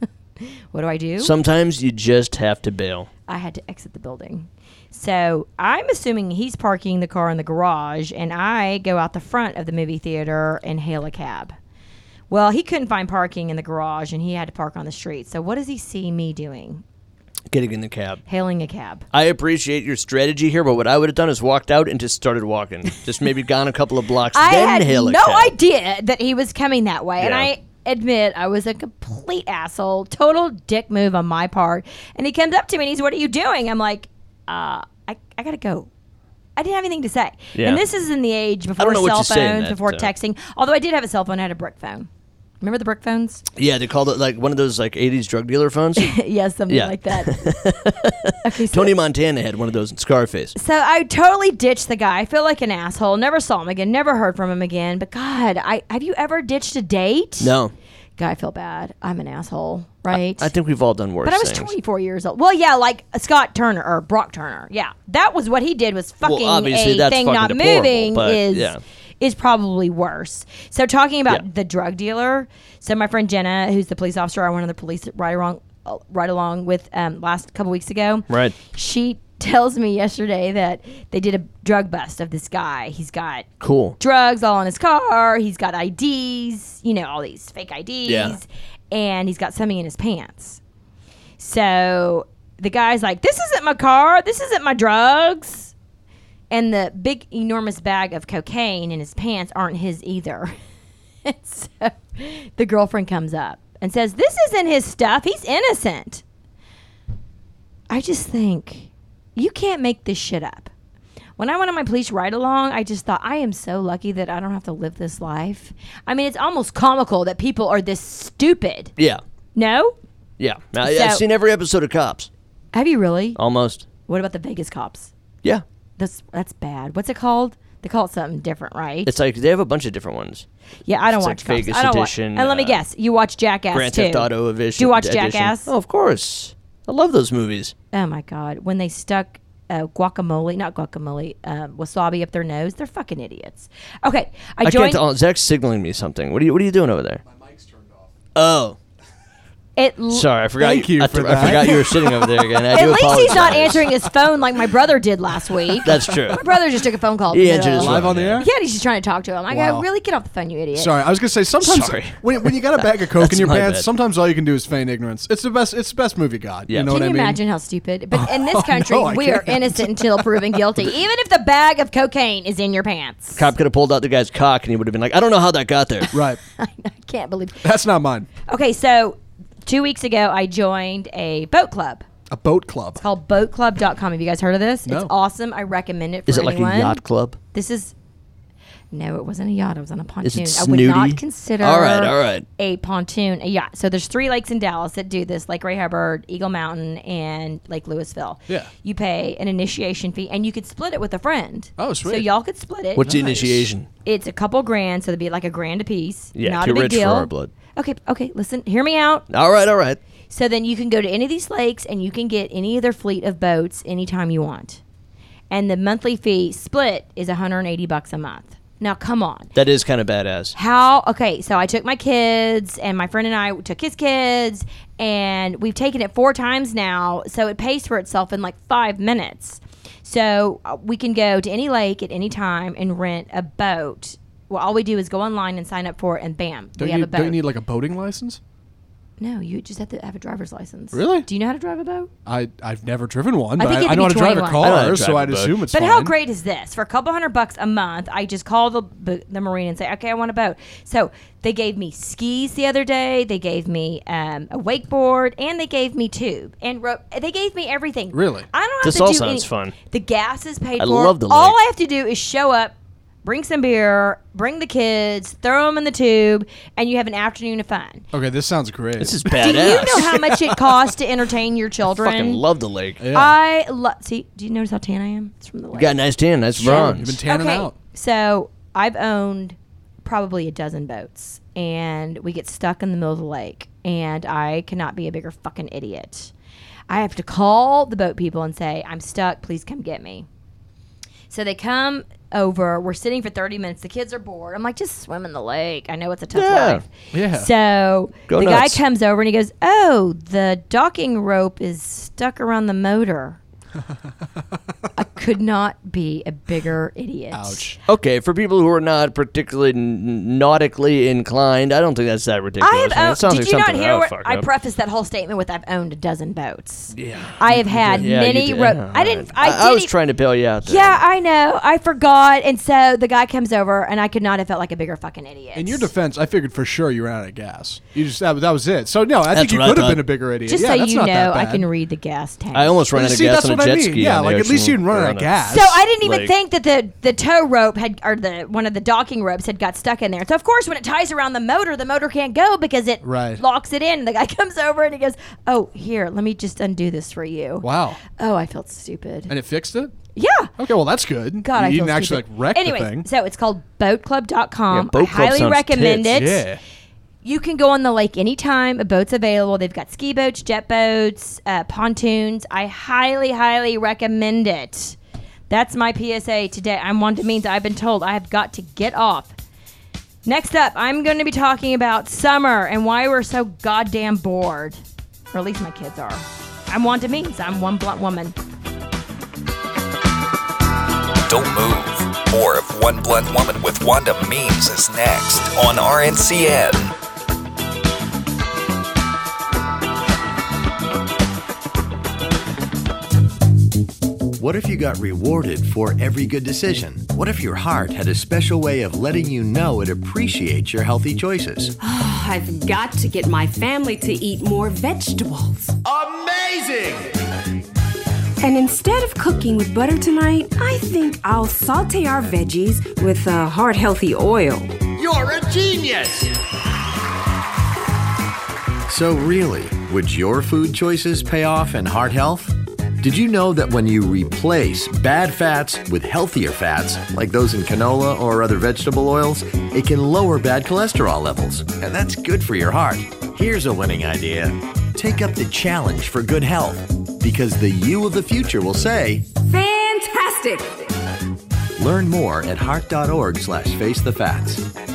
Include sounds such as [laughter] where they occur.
[laughs] what do I do? Sometimes you just have to bail. I had to exit the building. So I'm assuming he's parking the car in the garage, and I go out the front of the movie theater and hail a cab. Well, he couldn't find parking in the garage, and he had to park on the street. So what does he see me doing? Getting in the cab. Hailing a cab. I appreciate your strategy here, but what I would have done is walked out and just started walking. [laughs] Just maybe gone a couple of blocks, I then had hail a no cab. idea that he was coming that way, and Yeah. I admit I was a complete asshole, total dick move on my part. And he comes up to me and he's, "What are you doing?" I'm like, "Uh, I, I gotta go." I didn't have anything to say. Yeah. And this is in the age before know what cell you say in phones, that, before uh, texting. Although I did have a cell phone, I had a brick phone. Remember the brick phones? Yeah, they called it like one of those like '80s drug dealer [laughs] phones. yeah, something [laughs] Yeah. like that. [laughs] okay, so, Tony Montana had one of those in Scarface. So I totally ditched the guy. I feel like an asshole. Never saw him again. Never heard from him again. But God, I have you ever ditched a date? No, God, I feel bad. I'm an asshole, right? I think we've all done worse. but I was things. 24 years old. Well, yeah, like uh, Scott Turner or Brock Turner. Yeah, that was what he did. Was fucking obviously a that's thing fucking not deplorable, moving but is yeah. is probably worse. So talking about Yeah. the drug dealer. So my friend Jenna, who's the police officer, I went on the police ride along right along with um, last couple weeks ago. Right. She [laughs] tells me yesterday that they did a drug bust of this guy. He's got Cool. drugs all on his car. He's got IDs, you know, all these fake IDs. Yeah. And he's got something in his pants. So the guy's like, This isn't my car. This isn't my drugs. And the big, enormous bag of cocaine in his pants aren't his either. [laughs] and so the girlfriend comes up and says, This isn't his stuff. He's innocent. I just think you can't make this shit up. When I went on my police ride along, I just thought I am so lucky that I don't have to live this life. I mean, it's almost comical that people are this stupid. Yeah, No? yeah. Now, I- So- I've seen every episode of Cops. Have you really? Almost. What about the Vegas cops? Yeah. That's that's bad. What's it called? They call it something different, right? It's like they have a bunch of different ones. yeah, I don't it's watch like cops. Vegas I don't Edition, watch. And let me uh, guess, you watch Jackass Grand too. Theft Auto Edition. Oh. Do you watch edition. Jackass? Oh, of course. I love those movies. Oh my god, when they stuck uh, guacamole, not guacamole, um, wasabi up their nose. They're fucking idiots. Okay, I, I joined. can't tell. Zach's signaling me something. What are you What are you doing over there? My mic's turned off. It Oh, sorry. I forgot. Thank you I, for th- I that. forgot you were sitting over there again. I [laughs] At do least he's not apologize. answering his phone like my brother did [laughs] last week. [laughs] That's true. my brother just took a phone call. He in the answered middle. his Live on the air? Yeah, and he's just trying to talk to him. I go, Wow. really get off the phone, you idiot. Sorry, I was gonna say sometimes Sorry. when, when you got a [laughs] bag of coke in That's your my pants, bad. sometimes all you can do is feign ignorance. It's the best. It's the best movie god. Yeah. You know Can what you I mean? imagine how stupid? But in this country, no, [laughs] I we are can't. innocent until proven guilty, even if the bag of cocaine is in your pants. [laughs] Cop could have pulled out the guy's cock, and he would have been like, "I don't know how that got there." Right. I can't believe. That's not mine. Okay, so two weeks ago, I joined a boat club A boat club. called boatclub.com. Have you guys heard of this? It's No. awesome. I recommend it for Is it like anyone. a yacht club? This is. No, it wasn't a yacht. It was on a pontoon. Is it I would not snooty? consider All right, all right. a pontoon a yacht. So there's three lakes in Dallas that do this, Lake Ray Hubbard, Eagle Mountain, and Lake Louisville. Yeah. You pay an initiation fee and you could split it with a friend. Oh, So sweet. y'all could split it. What's the initiation? It's a couple grand, so it'd be like a grand a piece. Yeah, not too a big rich for deal. our blood. Okay, okay, listen, hear me out. All right, all right. So then you can go to any of these lakes and you can get any of their fleet of boats anytime you want. And the monthly fee split is 180 bucks a month. Now come on. That is kind of badass. How okay, so I took my kids and my friend and I took his kids and we've taken it four times now, so it pays for itself in like 5 minutes. So uh, we can go to any lake at any time and rent a boat. Well, all we do is go online and sign up for it and bam, Don't we you, have a boat. don't you need like a boating license? no, you just have to have a driver's license. Really? Do you know how to drive a boat? I I've never driven one, I but think you I, have I know how to to be drive a 21. I know how to car, so drive a I'd boat. assume it's But fine. how great is this? For a couple hundred bucks a month, I just call the b- the marine and say, "Okay, I want a boat." So they gave me skis the other day. They gave me um, a wakeboard, and they gave me tube and rope. They gave me everything. Really? I don't have This to all do sounds any- fun. The gas is paid I for. love the All lake. I have to do is show up, bring some beer, bring the kids, throw them in the tube, and you have an afternoon of fun. Okay, this sounds great. This is Do badass. you know how much it costs to entertain your children? [laughs] Fucking love the lake. You I love. See, do you notice how tan I am? It's from the lake. got a nice tan, nice You've bronze. been tanning okay, out. So I've owned probably a dozen boats, and we get stuck in the middle of the lake, and I cannot be a bigger fucking idiot. I have to call the boat people and say, I'm stuck, please come get me. So they come over, we're sitting for 30 minutes, the kids are bored. I'm like, just swim in the lake. I know it's a tough Yeah. life. Yeah. So Go the nuts. guy comes over and he goes, Oh, the docking rope is stuck around the motor. I could not be a bigger idiot. Ouch. Okay, for people who are not particularly n- nautically inclined, I don't think that's that ridiculous. I have man. It owned. sounds did like you not something hear I'll what fuck I up. prefaced that whole statement with? I've owned a dozen boats. Yeah, I have had Yeah, you many. did. Ro- I didn't. I, I, I was didn't- e-, trying to bail you out. There. Yeah, I know. I forgot, and so the guy comes over, and I could not have felt like a bigger fucking idiot. In your defense, I figured for sure you ran out of gas. You just that, that was it. So no, I think That's you what I could have thought. been a bigger idiot. just yeah, so that's you not that know, I bad. can read the gas tank. I almost ran You out of see, gas that's on a what I jet mean. ski. Yeah, on the like, at least ocean you didn't run or out on of a- gas. so I didn't even Like- think that the the tow rope had or the one of the docking ropes had got stuck in there. So of course, when it ties around the motor, the motor can't go because it Right. locks it in. The guy [laughs] comes over and he goes, "Oh, here, let me just undo this for you." Wow. Oh, I felt stupid. And it fixed it. yeah. Okay, well that's good. God, you I feel didn't actually stupid. like wreck Anyways, the thing. so it's called boatclub.com. Yeah, boat I club highly sounds recommend tits. it. Yeah. You can go on the lake anytime. A boat's available. They've got ski boats, jet boats, uh, pontoons. I highly, highly recommend it. That's my PSA today. I'm one to means I've been told I have got to get off. Next up, I'm going to be talking about summer and why we're so goddamn bored. Or at least my kids are. I'm Wanda Means. I'm one blunt woman. Don't move. More of One Blunt Woman with Wanda Memes is next on RNCN. What if you got rewarded for every good decision? What if your heart had a special way of letting you know it appreciates your healthy choices? I've got to get my family to eat more vegetables. Amazing! And instead of cooking with butter tonight, I think I'll saute our veggies with uh, heart healthy oil. You're a genius! So, really, would your food choices pay off in heart health? Did you know that when you replace bad fats with healthier fats, like those in canola or other vegetable oils, it can lower bad cholesterol levels? And that's good for your heart. Here's a winning idea take up the challenge for good health, because the you of the future will say, Thank Fantastic! Learn more at heart.org slash face the fats.